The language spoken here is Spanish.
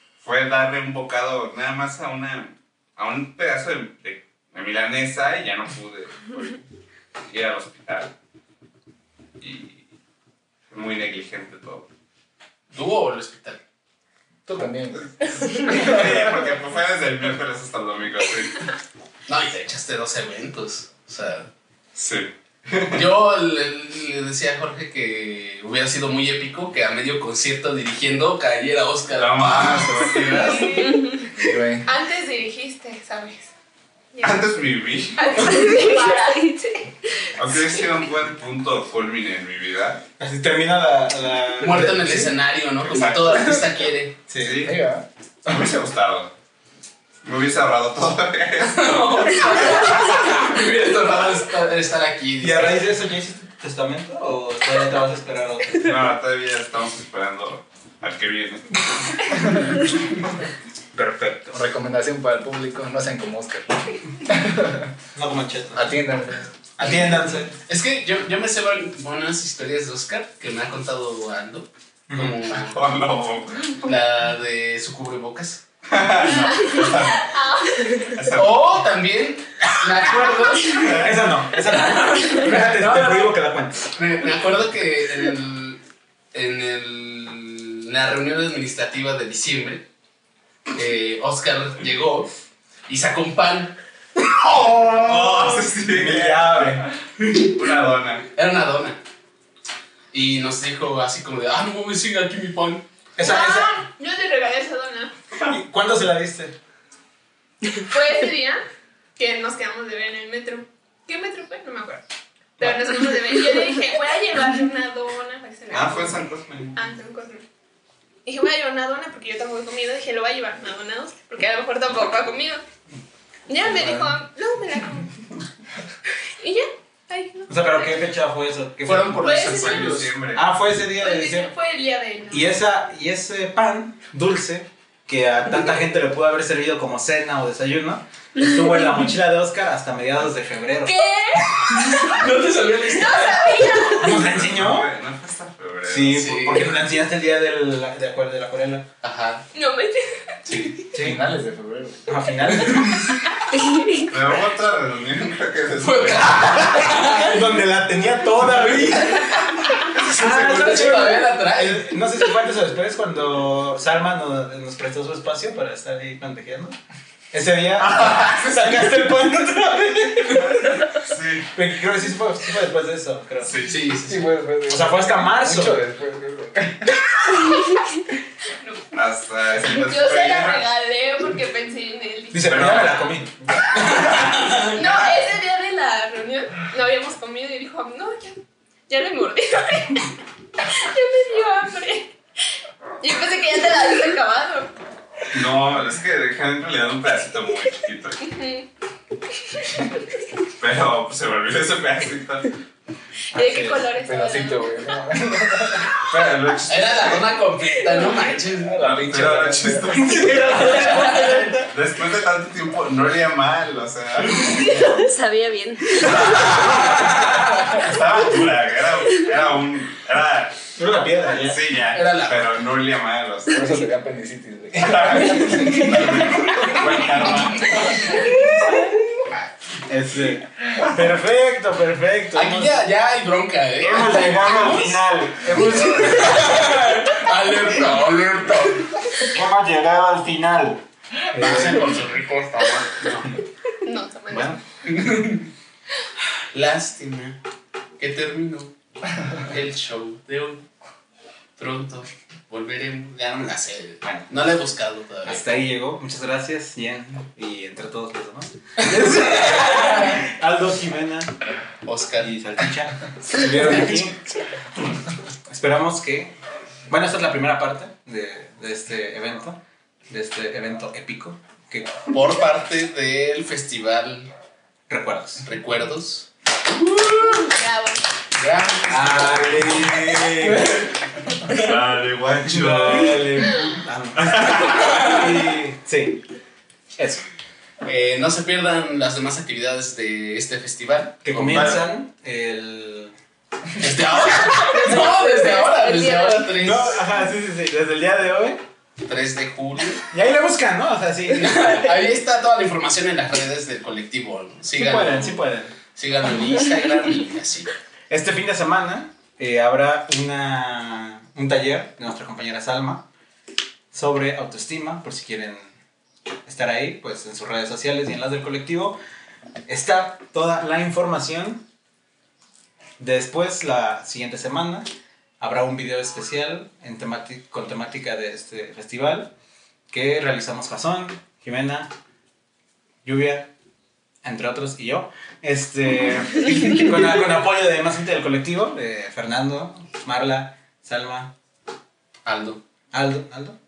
fue darle un bocado nada más a, una, a un pedazo de, de- de milanesa y ya no pude ir al hospital. Y fue muy negligente todo. ¿Tú o el hospital? Tú también. Sí, porque fue desde el miércoles hasta el domingo, sí. No, y te echaste dos eventos. O sea, Sí. yo le, le decía a Jorge que hubiera sido muy épico que a medio concierto dirigiendo cayera Oscar. La más. Antes dirigiste, ¿sabes? Ya. Antes viví. Antes. Aunque ha sido un buen punto culmine en mi vida. Así termina la. la... Muerto en el Sí. escenario, ¿no? Como Exacto. todo artista quiere. Sí. Sí. Venga. Me hubiese gustado. Me hubiese ahorrado todo esto. Me hubiera tocado estar, estar aquí. ¿Y a raíz de eso ya hiciste tu testamento o todavía te vas a esperar a otro? No, todavía estamos esperando al que viene. Perfecto. Recomendación para el público, no sean como Oscar. No como cheto. Atiendan. Atiéndanse. Es que yo, yo me sé buenas historias de Oscar que me ha contado Aldo. Como Oh, no. la de su cubrebocas. Esa- O también me acuerdo. Esa no, esa no. Fíjate, No, te no. prohíbo que la cuentes. Me, me acuerdo que en, el, en, el, en la reunión administrativa de diciembre, eh, Oscar llegó y sacó un pan. Oh, sí, sí. Una dona. Era una dona. Y nos dijo así como de, ah, no mames, siga aquí mi pan. Esa, esa. Ah, yo te regalé esa dona. ¿Y ¿Cuándo se la diste? Fue ese día que nos quedamos de ver en el metro. ¿Qué metro fue? No me acuerdo. Pero nos quedamos de ver. Y yo le dije, voy a llevarle una dona para que se vea. Ah, fue en San Cosme. Ah, en San Cosme. Dije, voy a llevar una dona porque yo tampoco he comido. Dije, lo voy a llevar una dona porque a lo mejor tampoco ha comido. Ya me dijo, no, me la como. Y ya, ahí, ¿no? O sea, pero ¿qué fecha fue eso? ¿Qué fue? Fueron por los ensayos. diciembre. Ah, fue ese día Fue de el, diciembre. fue el día de. Y, esa, y ese pan dulce que a tanta gente le pudo haber servido como cena o desayuno, estuvo en la mochila de Oscar hasta mediados de febrero. ¿Qué? No te salió la historia. ¿Nos la enseñó? No fue, no fue hasta febrero. Sí, Sí. porque nos la enseñaste el día del, de, la, de la acuarela. Ajá. No me. Sí. Finales de febrero. A finales. Me hubo otra reunión, creo que después. Fue donde la tenía. Ah, De hecho, todavía la trae. El- no sé si fue antes o después cuando Salma nos, nos prestó su espacio para estar ahí pendejeando. Ese día sacaste el pan otra vez. Sí. Pero Creo que sí fue, sí fue después de eso, creo. Sí. Sí, sí, Sí, sí. fue después de- O sea, fue hasta marzo. Mucho después, creo. Hasta ese Yo se la regalé porque pensé en él. Dice, pero ya me la comí. No, ese día de la reunión no habíamos comido y dijo, no, ya, ya le mordí. ya me dio hambre. Y yo pensé que ya te la habías acabado. No, es que dejé en realidad un pedacito muy chiquito. Pero pues, se me olvidó ese pedacito. ¿Y de qué color estaba? Pedacito, güey. Era la dona completa, no manches. La pinche. Pero. Después de tanto tiempo, no olía mal, o sea. Sabía bien. Estaba dura, era, era un. Era. Era una piedra, ya. Sí, ya. Era la- Pero no olía mal, o sea. Por eso tenía apendicitis, güey. Buen karma. Este. Perfecto, perfecto. Aquí Hemos- ya, ya hay bronca, ¿eh? Hemos llegado al final. Hemos, Alerta, alerta. hemos llegado al final. Pasen con su rico sabor. No. Bueno, Lástima que terminó el show de hoy. Pronto volveremos. Ya no me la sé. Bueno. No la he buscado todavía. hasta ahí llegó. Muchas gracias, Jen. Y entre todos los demás. Aldo, Jimena Oscar. y Salchicha aquí. Esperamos que. Bueno, esta es la primera parte de, de este evento. De este evento épico. Que Por parte del festival recuerdos. Recuerdos. Bravo. ¡Ale! Dale, guacho. ¡Ale! Y- Sí, eso. Eh, no se pierdan las demás actividades de este festival. Que comienzan el. Desde ahora. No, desde ahora. Desde día de ahora 3, No, ajá, sí, sí, sí. Desde el día de hoy. 3 de julio. Y ahí le buscan, ¿no? O sea, sí. Ahí está toda la información en las redes del colectivo. ¿no? sí Síganlo, pueden, sí pueden. síganlo en Instagram y así. Este fin de semana eh, habrá una, un taller de nuestra compañera Salma sobre autoestima, por si quieren estar ahí, pues en sus redes sociales y en las del colectivo. Está toda la información. Después, la siguiente semana, habrá un video especial con temática de este festival que realizamos Jason, Jimena, Lluvia, entre otros, y yo. Este, con, con apoyo de más gente del colectivo, de Fernando, Marla, Salma, Aldo. Aldo. ¿Aldo?